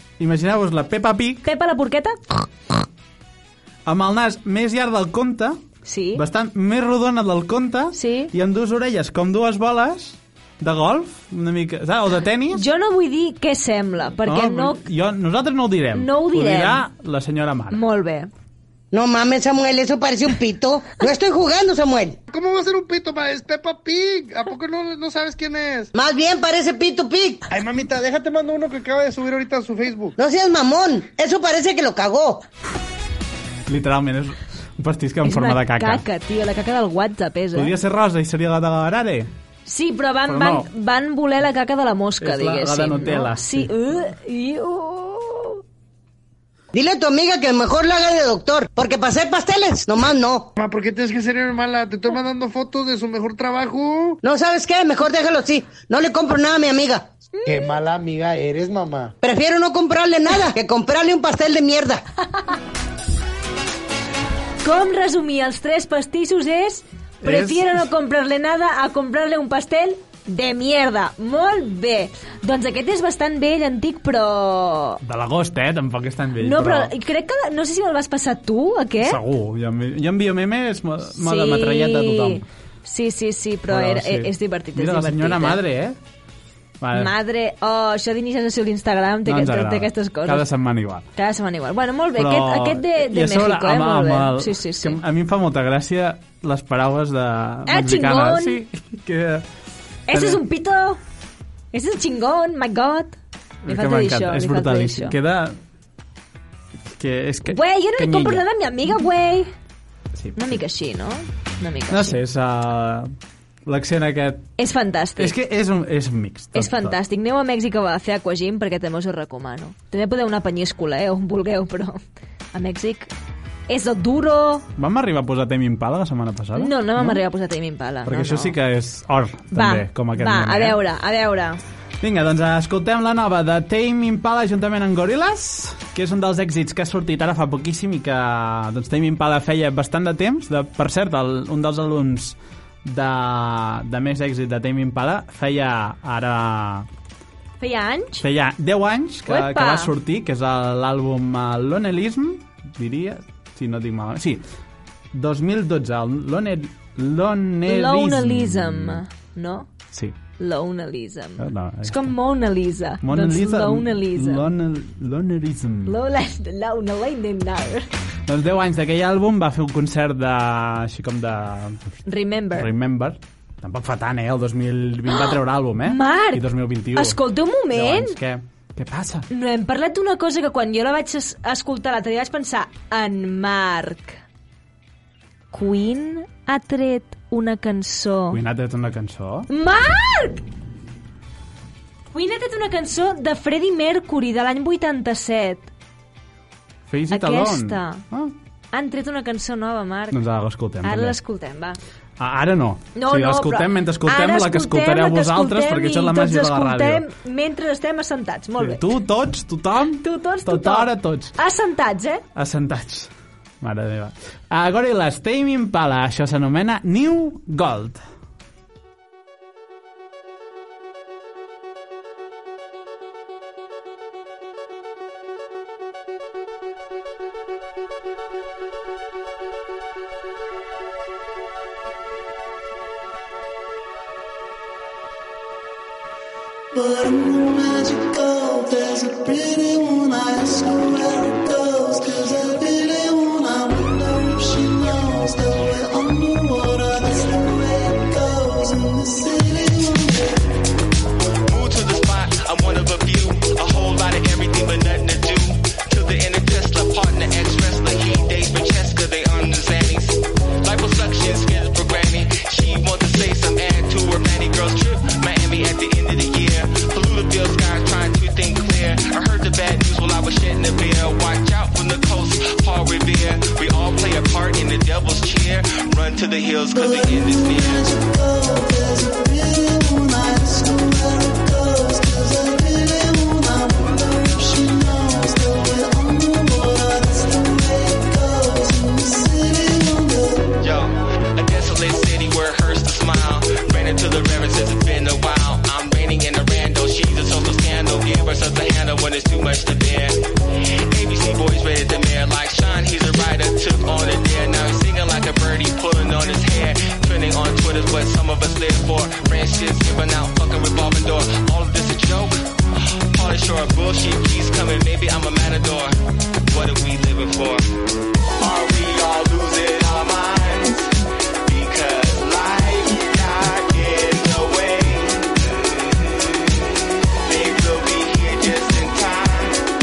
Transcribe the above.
imagineu-vos la Peppa Pig Pepa la porqueta, amb el nas més llarg del compte, sí. bastant més rodona del compte, Sí. i amb dues orelles com dues boles de golf, una mica, saps? o de tennis. Jo no vull dir què sembla, perquè no... Jo, nosaltres no ho direm. No ho direm. Ho dirà la senyora mare. Molt bé. no mames, Samuel, eso parece un pito. No estoy jugando, Samuel. ¿Cómo va a ser un pito, para Es Peppa Pig. ¿A poco no, no sabes quién es? Más bien parece pito pig. Ay, mamita, déjate mando uno que acaba de subir ahorita a su Facebook. No seas mamón. Eso parece que lo cagó. Literalment, és un pastís que en és forma una de caca. caca, tio, la caca del WhatsApp és, eh? Podria ser rosa i seria la de l'arare. Sí, però van, Però van, no. van voler la caca de la mosca, És la- la de diguéssim. Nutella, No? Sí, uh, i... Uh. Dile a tu amiga que mejor la haga de doctor, porque para hacer pasteles, nomás no. Mamá, ¿por qué tienes que ser bien mala? Te estoy mandando fotos de su mejor trabajo. No, ¿sabes qué? Mejor déjalo así. No le compro nada a mi amiga. Qué mala amiga eres, mamá. Prefiero no comprarle nada que comprarle un pastel de mierda. Com resumir els tres pastissos és... Prefiero no comprarle nada a comprarle un pastel de mierda. Molt bé. Doncs aquest és bastant vell, antic, però... De l'agost, eh? Tampoc és tan vell. No, però crec que... No sé si el vas passar tu, aquest. Segur. Jo, envi- jo envio memes, mo, mo de metralleta a tothom. Sí, sí, sí, però, era, sí. és divertit, Mira, és la divertit. senyora eh? madre, eh? Vale. Madre, oh, això d'inicis a ser l'Instagram té, ens no agrada. té aquestes coses. Cada setmana igual. Cada setmana igual. Bueno, molt bé, aquest, aquest de, i de a sobre, México, eh? amb- molt bé. amb el- Sí, sí, Ah, és sí. Que a mi em fa molta gràcia les paraules de mexicanes. Sí, que... Ese es un pito. Ese es un chingón, my god. que Li falta dir m'encanta, És això, li falta dir brutalíssim. això. Queda... Que és que... Güey, yo no le canyella. compro nada a mi amiga, güey. Sí. Una mica així, no? Una mica No així. sé, és uh, l'accent aquest... És fantàstic. És que és un, és un mix. Tot, és fantàstic. Aneu a Mèxic a fer aquagym perquè també us ho recomano. També podeu anar a Penyíscola, eh, on vulgueu, però a Mèxic és el duro. Tot. Vam arribar a posar Temi Impala la setmana passada? No, no vam arribar a posar Tame Impala. Perquè no, això no. sí que és or, va, també, com aquest va, moment, a eh? veure, a veure. Vinga, doncs escoltem la nova de Tame Impala juntament amb Gorillaz, que és un dels èxits que ha sortit ara fa poquíssim i que doncs, Tame Impala feia bastant de temps. De, per cert, el, un dels alumns de, de més èxit de Tame Impala feia ara Feia anys? feia 10 anys que, Uepa! que va sortir, que és el- l'àlbum eh, Lonelism, diria, si no dic malament. Sí, 2012, el Lone, Lonelism. Lonelism, no? Sí. Lonelism. Eh, no, és eh. com Mona Lisa. Mona doncs Lisa, Lonelism. Lone- Lonelism. Lone- Lone- Lonelism. Doncs 10 anys d'aquell àlbum va fer un concert de... així com de... Remember. Remember. Tampoc fa tant, eh? El 2020 va treure àlbum, eh? Marc! I 2021. Escolta un moment! Llavors, què? Què passa? No, hem parlat d'una cosa que quan jo la vaig es- escoltar l'altre dia vaig pensar en Marc. Queen ha tret una cançó. Queen ha tret una cançó? Marc! Queen ha tret una cançó de Freddie Mercury de l'any 87. Face it Aquesta. alone. Han tret una cançó nova, Marc. Ah, doncs ara l'escoltem. Ara també. l'escoltem, va. Ah, ara no. o No, sigui, no, l'escoltem però mentre escoltem ara la que escoltem, escoltareu la que vosaltres, escoltem perquè això és i la màgia de la ràdio. Tots escoltem mentre estem assentats, molt bé. Tu, tots, tothom, tu tots, tot tothom. ara, tots, Assentats, eh? assentats. Mare meva. A Gorillaz, Tame Impala, això s'anomena New Gold. But in the magic gold, there's a pretty one. I ask her where it goes, cause I really wanna know if she knows that we're underwater. That's the way it goes in the city. Move to the spot, I'm one of a few. A whole lot of everything but nothing to do. To the inner Tesla, partner, ex-wrestler, he dates Francesca, they understandies. Liposuction skills for granny. She wants to say some add to her many girls trip. Miami at the end of the year. Bluefield sky trying to think clear. I heard the bad news while I was shedding a beer. Watch out from the coast, Paul Revere. We all play a part in the devil's cheer. Run to the hills cause the end is near. There's a pretty one. I ask her where it goes, cause I really wanna know if she knows that we're underwater. That's the way it goes in the city under. Yo, a desolate city where it hurts to smile. Ran into the river since it's been a while. I'm raining in a rando, she's a social scandal. Give herself the handle when it's too much to bear. ABC boys rated the mayor like Sean, he's a writer, took on a dare. Now he's singing like a birdie, pulling on his hair. Trending on Twitter's what some of us live for. Ran shit's giving out, fucking revolving door. All of this a joke. Polish or bullshit keeps coming, maybe I'm a matador. What are we living for? Are we all losing our minds? Because life got in the way. They will be here just in time.